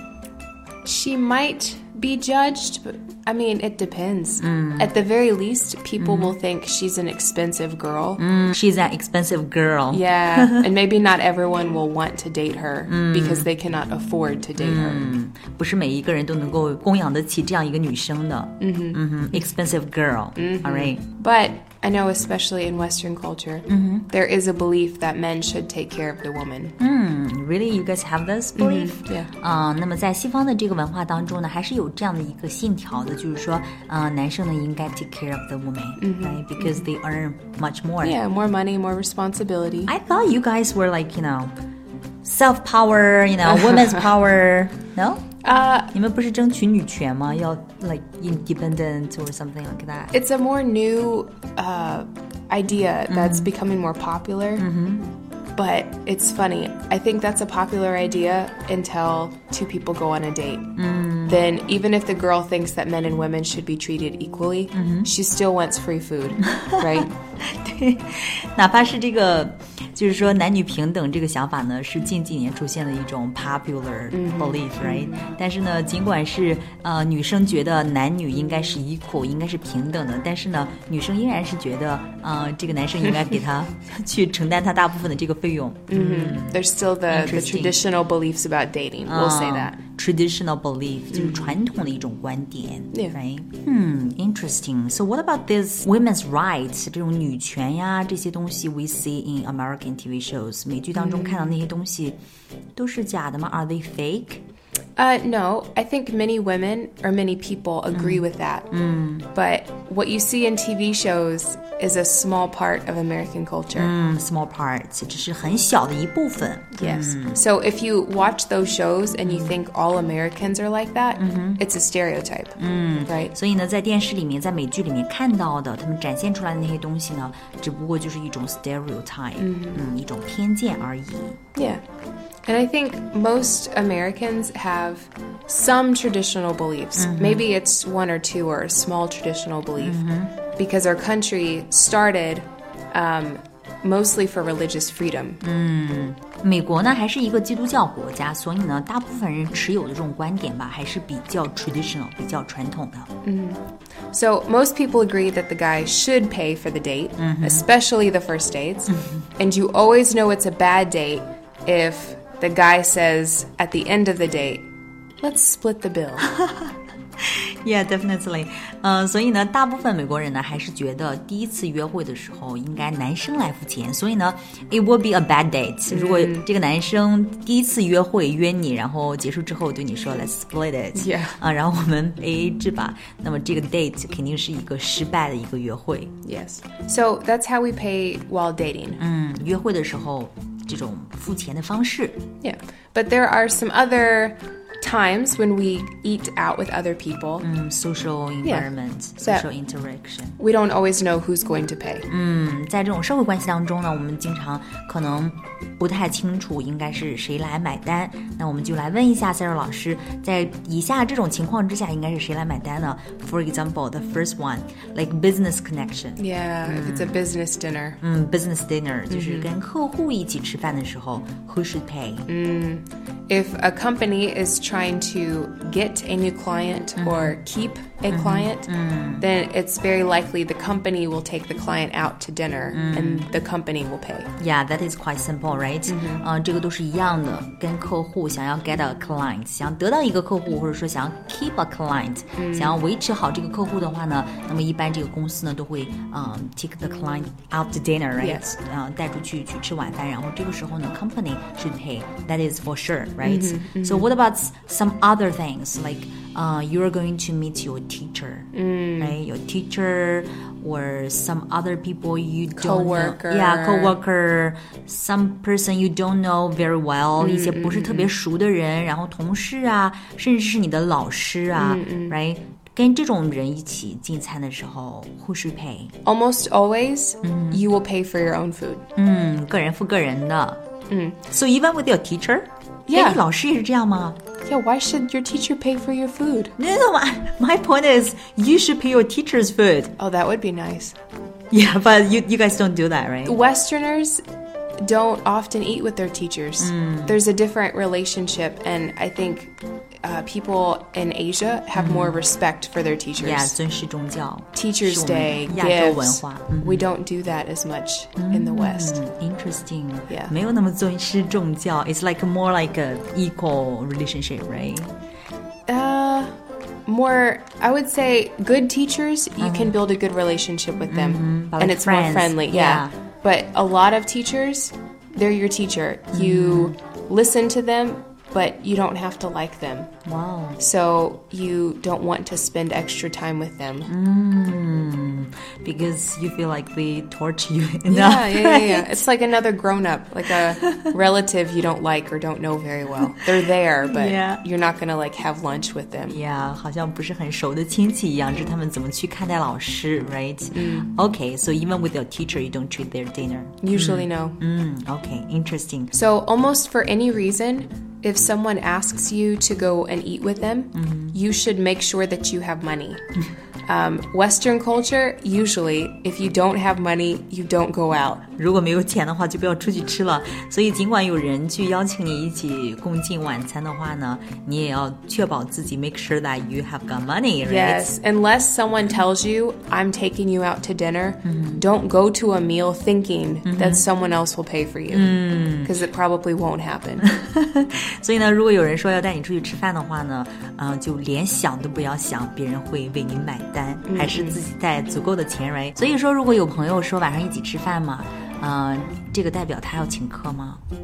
She might be judged, but I mean, it depends. Mm. At the very least, people Mm-hmm. will think she's an expensive girl. 嗯，She's an expensive girl。 Yeah, and maybe not everyone will want to date her Mm. because they cannot afford to date her. 不是每一个人都能够供养得起这样一个女生的。嗯哼，嗯哼，expensive girl。嗯，all right。 But I know, especially in Western culture, there is a belief that men should take care of the woman. Really, you guys have this belief? yeah. 嗯、那么在西方的这个文化当中呢，还是有这样的一个信条的，就是说，呃，男生呢应该 take care of the woman，、right? Because they earn much more. Yeah, more money, more responsibility. I thought you guys were like, you know, self power, you know, women's power. No? 呃你们不是争取女权吗？要 like independent or something like that. it's a more new uh, idea that's becoming more popular. But it's funny. I think that's a popular idea until two people go on a date. Then, even if the girl thinks that men and women should be treated equally, she still wants free food, right? 哪怕是这个，就是说男女平等这个想法呢，是近几年出现的一种 popular belief，right？、但是呢，尽管是呃女生觉得男女应该是 equal，应该是平等的，但是呢，女生依然是觉得，呃，这个男生应该给他 去承担他大部分的这个费用。 There's still the, the Interesting. Ah. traditional beliefs about dating. We'll say that. Um, Mm. traditional belief 就是传统的一种观点 Yeah. right? 嗯，interesting. So what about this women's rights 这种女权呀这些东西 we see in American TV shows 美剧当中看到那些东西都是假的吗？Are they fake? Uh, no, I think many women or many people agree with that. But what you see in TV shows is a small part of American culture. 嗯，small Hmm, parts 只是很小的一部分。 Yes. So if you watch those shows and you think all Americans are like that, it's a stereotype, right? 所以呢，在电视里面，在美剧里面看到的，他们展现出来的那些东西呢，只不过就是一种 stereotype，嗯，一种偏见而已。 Yeah. And I think most Americans have some traditional beliefs. Maybe it's one or two or a small traditional belief because our country started um, mostly for religious freedom. 美国呢还是一个基督教国家，所以呢，大部分人持有的这种观点吧，还是比较 traditional，比较传统的。 So most people agree that the guy should pay for the date, especially the first dates. And you always know it's a bad date if the guy says at the end of the date, "Let's split the bill." Yeah, definitely. 呃，所以呢，大部分美国人呢还是觉得第一次约会的时候应该男生来付钱，所以呢，it will be a bad date。如果这个男生第一次约会约你，然后结束之后对你说 Let's split it， Yeah. 啊，然后我们 A A 制吧，那么这个 date 肯定是一个失败的一个约会。 yes. So that's how we pay while dating. 嗯，约会的时候这种付钱的方式。 Yeah. But there are some other times when we eat out with other people. Mm. social environment, social interaction。嗯 We don't always know who's going to pay. 在这种社会关系当中呢，我们经常可能不太清楚应该是谁来买单。那我们就来问一下 Sarah 老师，在以下这种情况之下，应该是谁来买单呢？For example, the first one, like business connection， Yeah, if it's a business dinner. 嗯，business dinner 就是跟客户一起吃饭的时候，Who should pay？ If a company is trying to get a new client or keep a client, then it's very likely the company will take the client out to dinner and the company will pay. Yeah, that is quite simple, right? 嗯、这个都是一样的，跟客户想要 get a client，想得到一个客户，或者说想要 keep a client，、想要维持好这个客户的话呢，那么一般这个公司呢都会嗯、take the client out to dinner，right？ Yes. 然后带出去去吃晚饭，然后这个时候呢，company should pay，that is for sure，right？、So what about some other things like？Uh, you're going to meet your teacher, right? Your teacher or some other people you don't Coworker. know. Yeah, coworker, some person you don't know very well，、一 Mm, 些不是特别熟的人，然后同事啊，甚至是你的老师啊、r Mm, i g h t 跟这种人一起进餐的时候，who should pay？ Almost always, you will pay for your own food. 嗯，个人付个人的。嗯，So even with your teacher，Mm. Yeah. 跟你老师也是这样吗 Yeah, why should your teacher pay for your food? No, no, no. My point is, you should pay your teacher's food. Oh, that would be nice. Yeah, but you you guys don't do that, right? Westerners don't often eat with their teachers. There's a different relationship, and I think uh, people in Asia have more respect for their teachers. 呀，尊师重教 Teachers 是我们 Day, 亚洲 gifts. 文化。Mm-hmm. We don't do that as much in the West. 嗯，interesting， Yeah. 没有那么尊师重教，it's like more like a equal relationship, right? Uh, more, I would say, good teachers, you can build a good relationship with them, but and Uh-huh. Mm-hmm. like it's more friends, friendly. yeah. But a lot of teachers, they're your teacher. You Mm-hmm. listen to them, but you don't have to like them. Wow. so you don't want to spend extra time with them. Because you feel like they torture you enough. Yeah, yeah, yeah, yeah. right? It's like another grown up, like a relative you don't like or don't know very well. They're there, but Yeah. you're not gonna like have lunch with them. Yeah，好像不是很熟的亲戚一样，这是他们怎么去看待老师，right？嗯，OK，so、even Mm. with your teacher, you don't treat their dinner. Mm, Usually, no. 嗯，OK，interesting、 So almost for any reason, if someone asks you to go and eat with them, Mm-hmm. you should make sure that you have money. Um, Western culture, usually, if you don't have money, you don't go out. 如果没有钱的话，就不要出去吃了。所以，尽管有人去邀请你一起共进晚餐的话呢，你也要确保自己 make sure that you have got money, right? Yes, unless someone tells you, I'm taking you out to dinner, don't go to a meal thinking that someone else will pay for you. Because it probably won't happen. 所以呢，如果有人说要带你出去吃饭的话呢，嗯、就连想都不要想，别人会为你买单，还是自己带足够的钱来。所以说，如果有朋友说晚上一起吃饭嘛，嗯、这个代表他要请客吗？